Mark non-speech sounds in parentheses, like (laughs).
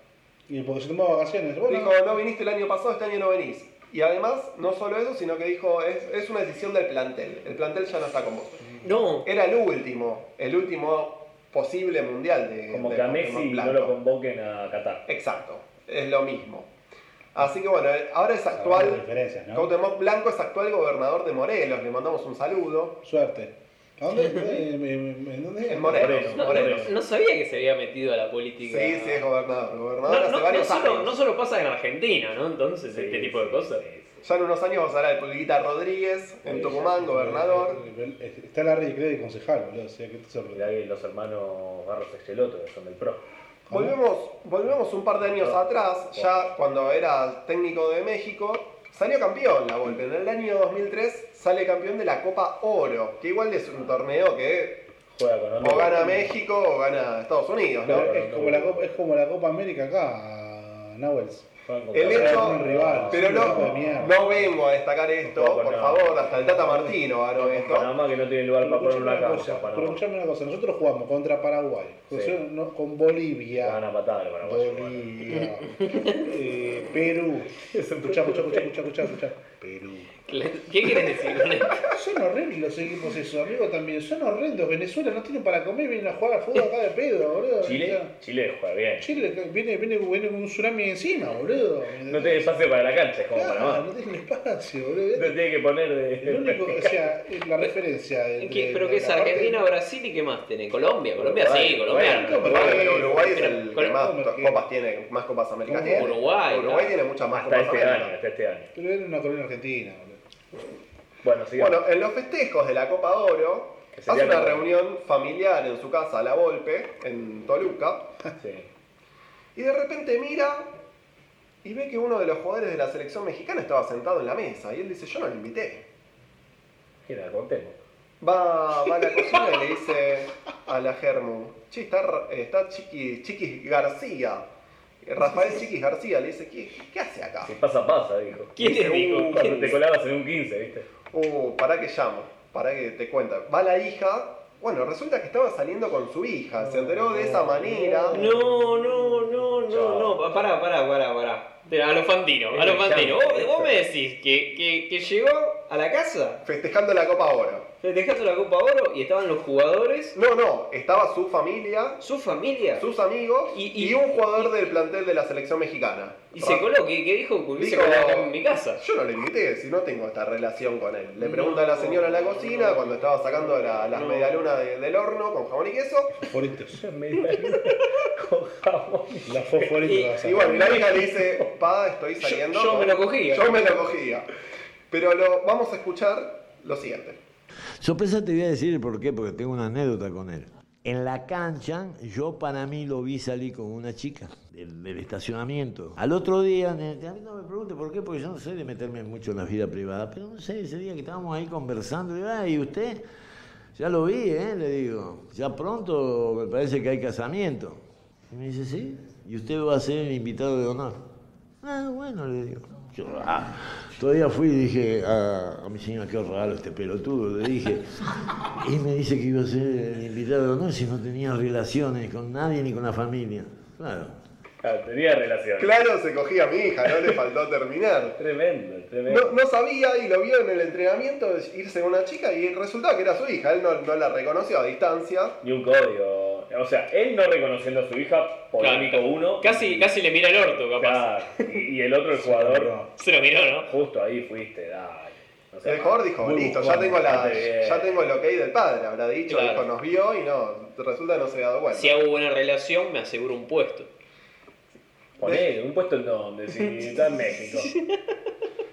Y porque se tomó vacaciones. Bueno, Dijo, no viniste el año pasado, este año no venís. Y además, no solo eso, sino que dijo, es, es una decisión del plantel. El plantel ya no está con vos. No. Era el último, el último posible mundial de Como de que a Cuauhtémoc Messi no Blanco. lo convoquen a Qatar. Exacto, es lo mismo. Así que bueno, ahora es actual. diferencias, ¿no? Cautemoc Blanco es actual gobernador de Morelos, le mandamos un saludo. Suerte. ¿A dónde? Eh, (laughs) em, em, ¿En dónde? En Morelos, No, Morelos. no sabía que se había metido a la política. Sí, sí, es gobernador. No, Gobernador no, hace no varios solo, años. no solo pasa en Argentina, ¿no? Entonces, este tipo de cosas. Ya en unos años va a el Pulguita Rodríguez, en Tucumán, gobernador. Eh, Está la red creo y concejal, boludo. O sea, que te sorprende. Los hermanos Barros Esteloto, que son del PRO. Volvemos, volvemos un par de años atrás, ya cuando era técnico de México, salió campeón la Volpe. En el año 2003 sale campeón de la Copa Oro, que igual es un torneo que Juega con o gana México o gana Estados Unidos, ¿no? Pero es, como la Copa, es como la Copa América acá, Nahuels. El hecho, rival, pero sí, no, equipo de mierda. no vengo a destacar esto, por favor, hasta el Tata Martino ganó Nada esto. más que no tiene lugar para poner Escuchame una una cancha. cosa, pero escuchame una cosa, nosotros jugamos contra Paraguay, Sí. nosotros no- con Bolivia, Bolivia, (laughs) eh, Perú, escuchá, escuchá, escuchá, escuchá, escuchá, escuchá. Perú. ¿Qué quieres decir con esto? Son horrendos los equipos esos, amigos también, son horrendos, Venezuela no tiene para comer, vienen a jugar al fútbol acá de pedo, boludo. Chile, Chile juega bien. Chile viene, viene, viene con un tsunami encima, boludo. No tiene espacio para la cancha, es como Claro, Panamá. no tiene espacio, boludo. No tiene que poner de. El único, (laughs) o sea, eh, la referencia de, ¿Qué- de- ¿Pero de qué es la parte- Argentina, Brasil y qué más tiene? Colombia, Colombia Uruguay, sí, Colombia. Uruguay, Uruguay, Uruguay es el que más copas tiene, más copas América tiene. Uruguay, Uruguay claro. tiene muchas más Hasta copas este América. año, hasta este año. Pero era una colonia argentina, boludo. Bueno, sigamos. Bueno, en los festejos de la Copa Oro, Que hace sería una como- reunión familiar en su casa, La Volpe, en Toluca. Sí. Y de repente mira y ve que uno de los jugadores de la selección mexicana estaba sentado en la mesa. Y él dice, yo no lo invité. Mira, contemos. Va, va a la cocina y le dice a la Germu, che, está, Ra- está Chiqui- Chiquis García. Rafael Chiquis García le dice, ¿qué, qué hace acá? Si pasa, pasa, dijo. ¿Quién es, Dice, dijo? "Uh, ¿Quién Cuando te es?" colabas en un 15, ¿viste? Uh, para que llamo, para que te cuenta. Va la hija, bueno, resulta que estaba saliendo con su hija, se enteró de esa manera. No, no, no, no, no. Pará, pará, pará, pará. Te- A los Fantino, Este a los Fantino. ¿Vos, vos me decís que, que- que llegó a la casa. Festejando la Copa Oro. Festejando la Copa Oro y estaban los jugadores. No, no, estaba su familia. ¿Su familia? Sus amigos y, un jugador del plantel de la selección mexicana. Y se coló, ¿qué, qué dijo? Se Dijo, coló acá en mi casa. Yo no le invité, si no tengo esta relación con él. Le No. pregunta a la señora en la cocina cuando estaba sacando la- las No. medialunas de- del horno con jamón y queso. (laughs) Fosforitos. La fosforitos vas a Y bueno, y la sacar. hija le dice, pa, estoy saliendo. yo con- me lo cogía. Yo me lo cogía. Pero lo, vamos a escuchar lo siguiente. Sorpresa te voy a decir el por qué, porque tengo una anécdota con él. En la cancha, yo para mí lo vi salir con una chica del, del estacionamiento. Al otro día, en el- a mí no me pregunte por qué, porque yo no sé de meterme mucho en la vida privada, pero no sé, ese día que estábamos ahí conversando, y, "Ah, y usted, ya lo vi, ¿eh? le digo, ya pronto me parece que hay casamiento. Y me dice, sí, y usted va a ser el invitado de honor. Ah, bueno, le digo. Yo, ah, todavía fui y dije a, a mi señora, qué raro este pelotudo, le dije. Y me dice que iba a ser el invitado de honor si no tenía relaciones con nadie ni con la familia. Claro. Ah, tenía relación. Claro, se cogía a mi hija, no le faltó terminar. Tremendo, tremendo. No, no sabía y lo vio en el entrenamiento irse con una chica y resultaba que era su hija. Él no, no la reconoció a distancia. Ni un código. O sea, él no reconociendo a su hija, polémico Claro. uno. Casi, casi le mira el orto, capaz. Claro. Y, y el otro, el jugador. Se lo miró, ¿no? Justo ahí fuiste, dale. O sea, El jugador dijo, muy listo, ya buscón, tengo, la, bastante bien. ya tengo el ok del padre, habrá dicho, Claro. dijo, nos vio y no, resulta que no se había dado cuenta. Si hago buena relación, me aseguro un puesto. Ponele, un puesto en (laughs) donde, si está en México.